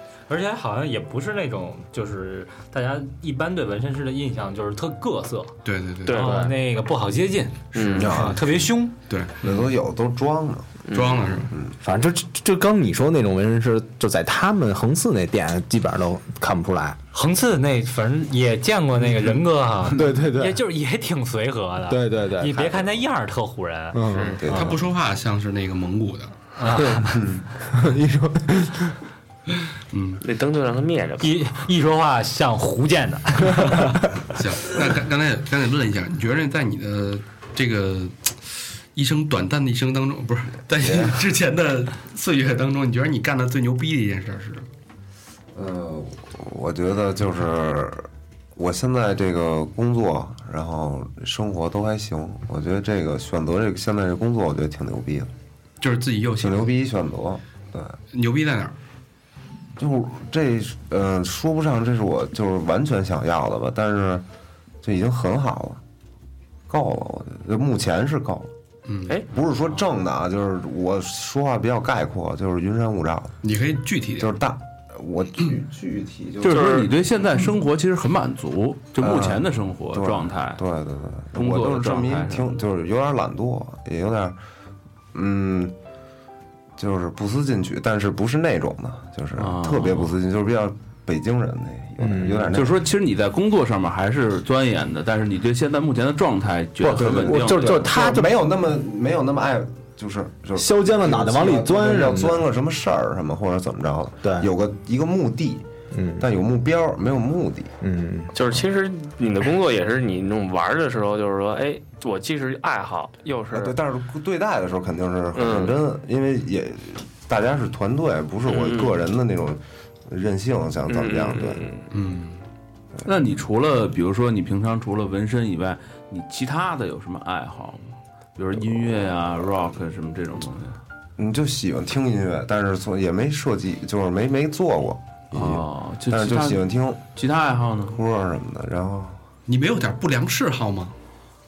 而且好像也不是那种就是大家一般对纹身师的印象就是特各色，对对对对然后哦那个不好接近，嗯啊，特别凶，对那都有都装呢，装了是嗯吧？反正就就刚你说那种纹身师，就在他们横刺那店，基本上都看不出来。横刺那反正也见过那个人哥哈，对对也，就是也挺随和的，对对对你别看那样儿特唬人，嗯，对，他不说话像是那个蒙古的，你说那灯就让它灭着吧。一一说话像胡建的，行， 那刚刚才刚才问一下，你觉得在你的这个嘖一生短暂的一生当中，不是在你之前的岁月当中，你觉得你干的最牛逼的一件事儿是什么？呃，我觉得就是我现在这个工作，然后生活都还行，我觉得这个选择这个现在这工作，我觉得挺牛逼的，就是自己又挺行，牛逼选择，对。牛逼在哪儿？就是这，嗯、说不上这是我就是完全想要的吧，但是就已经很好了，够了，我觉得目前是够了。嗯哎不是说正的啊，就是我说话比较概括，就是云山雾罩，你可以具体点就是大，我具具体就就是说你对现在生活其实很满足，就目前的生活对状态。对对对，工我作就是的这状么态一什么听，就是有点懒惰，也有点，嗯，就是不思进取，但是不是那种的，就是啊特别不思进，就是比较北京人那有点有点那就是说，其实你在工作上面还是钻研的，但是你对现在目前的状态觉得对很稳我定。就是就是他他就就没有那么没有那么爱，就是就是削尖了脑袋往里钻，要然后钻个什么事儿什么或者怎么着的，对有个一个目的，嗯但有目标没有目的，嗯，就是其实你的工作也是你那种玩儿的时候，就是说，哎，我既是爱好，又是啊对，但是对待的时候肯定是很认真，因为也大家是团队，不是我个人的那种任性，嗯想怎么样对。那你除了比如说你平常除了纹身以外，你其他的有什么爱好吗？比如音乐啊、rock 什么这种东西。你就喜欢听音乐，但是从也没设计，就是没没做过，哦，就但是其就他喜欢听其他爱好呢？歌儿什么的，然后你没有点不良嗜好吗？